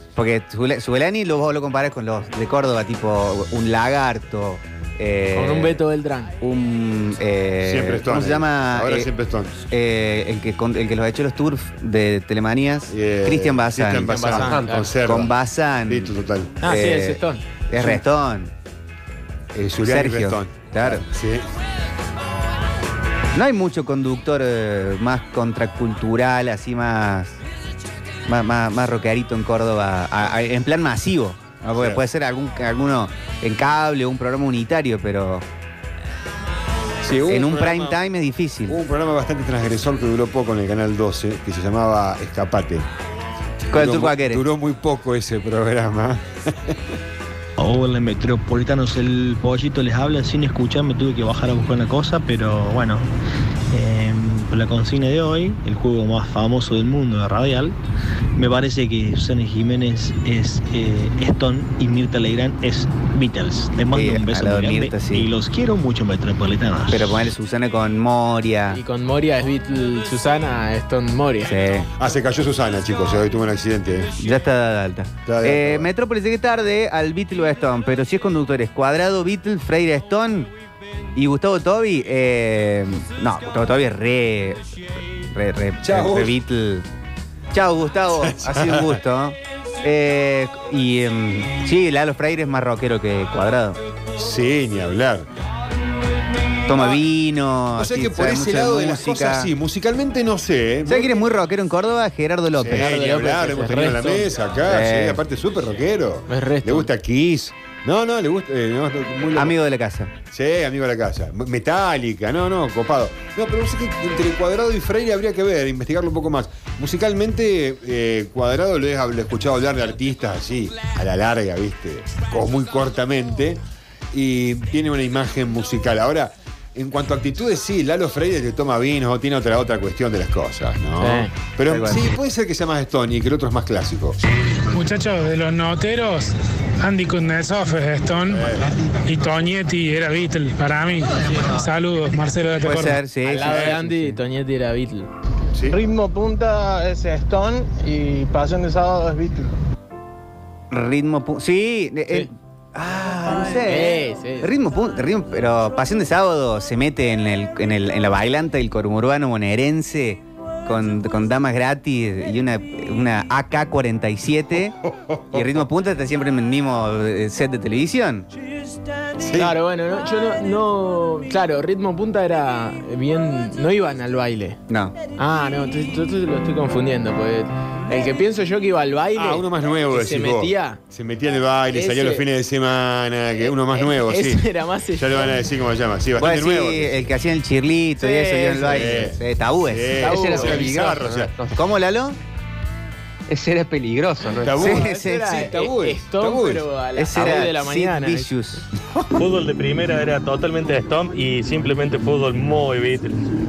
Porque Zule- Zulani lo, vos lo comparás con los de Córdoba, tipo un lagarto. eh, con un Beto Beltrán. Un. eh, siempre Stone. ¿Cómo se eh. llama? Ahora Eh, siempre Stone. eh, el, que, con- el que los echó los turf de Telemanías. Eh, Cristian Bazán. Cristian Bazán. Bazán, con claro. Cerda. Con Bazán. Listo, total. Ah, sí, Eh, el sextón. Es Restón. Eh, Julián y Sergio, Restón. claro. Sí. No hay mucho conductor eh, más contracultural, así más. Más, más, más rockerito en Córdoba, a- a- en plan masivo. ¿no? Porque Sí. puede ser algún, alguno en cable, un programa unitario, pero Sí, hubo en un programa- prime time es difícil. Hubo un programa bastante transgresor que duró poco en el canal 12, que se llamaba Escapate. Con el Duró turco mu- Aquere. Duró muy poco ese programa. Hola metropolitanos, el pollito les habla sin escuchar, me tuve que bajar a buscar una cosa, pero bueno, eh, por la consigna de hoy, el juego más famoso del mundo de Radial, me parece que Susana Jiménez es eh, Stone y Mirta Legrand es Beatles. Les mando Sí, un beso al lado muy de grande Mirta, sí. y los quiero mucho metropolitanos. Pero ponerle Susana con Moria. Y con Moria es Beatle Susana, Stone Moria. ah. Sí. Ah, se cayó Susana, chicos. Hoy tuvo un accidente. eh. Ya está dada alta. Está de alta. Eh, Metrópolis llegué tarde al Beatle o a Stone, pero si es conductores, Cuadrado, Beatle, Freire, Stone y Gustavo Tobi, eh, no, Gustavo Tobi es re, re, re, Chau. re Beatle. Chao Gustavo, ha sido un gusto. Eh, y em, sí, Lalo Freire es más rockero que Cuadrado. Sí, ni hablar. Toma vino. Ah, O sea así, que por sabe ese mucho lado de las música. cosas, sí, musicalmente no sé. ¿eh? ¿Sabes quién es muy rockero en Córdoba? Gerardo Sí, López. ni hablar, lo hemos tenido en la Resto. mesa acá, Sí. sí, aparte es súper rockero. Es resto. Le gusta Kiss. No, no, le gusta. eh, no, no, muy loco. Amigo de la casa. Sí, amigo de la casa. M- Metallica, no, no, copado. No, pero sé que entre Cuadrado y Freire habría que ver, investigarlo un poco más. Musicalmente, eh, Cuadrado lo he, hab- lo he escuchado hablar de artistas así, a la larga, ¿viste? O muy cortamente. Y tiene una imagen musical. Ahora, en cuanto a actitudes, sí, Lalo Freire que toma vino, tiene otra, otra cuestión de las cosas, ¿no? Sí, tal pero cual. sí, puede ser que sea más Stone y que el otro es más clásico. Muchachos, de los noteros, Andy Kuznetsov es Stone y Toñetti era Beatle para mí. Saludos, Marcelo de Puede Tecordo. ser, sí. sí, Al lado sí, de Andy, sí. Toñetti era Beatle. ¿Sí? Ritmo punta es Stone y pasión de sábado es Beatles. Ritmo pu- Sí. eh, eh, Ah, no sé. Sí, sí. Ritmo pu- ritmo- pero Pasión de Sábado se mete en, el, en, el- en la bailanta del conurbano bonaerense con, con damas gratis y una, una AK-47. y Ritmo Punta está siempre en el mismo eh, set de televisión. Sí. Claro, bueno, no- yo no, no- Claro, ritmo punta era bien. No iban al baile. No. Ah, no, entonces entonces lo estoy confundiendo. Pues el que pienso yo que iba al baile. Ah, uno más nuevo, que se decís vos. metía. Se metía en el baile, salía Ese- eh, los fines de semana, que uno más nuevo, ese sí. era más Ya le van a decir cómo se llama. Sí, bastante Vos decís, uh, nuevo. el que hacía el chirlito y Sí, eso, y el sí, baile. sí. Sí, tabúes. Sí, tabú, ese era ese era bizarro, o peligroso, sea, ¿no? ¿Cómo, Lalo? Ese era peligroso, ¿no? tabú. Sí, Ese sí, era, sí, eh, tabúes, Stone, tabúes. pero a las Ese 2 era de la Sid mañana. Vicious. Fútbol de primera era totalmente Stomp y simplemente fútbol muy Beatles.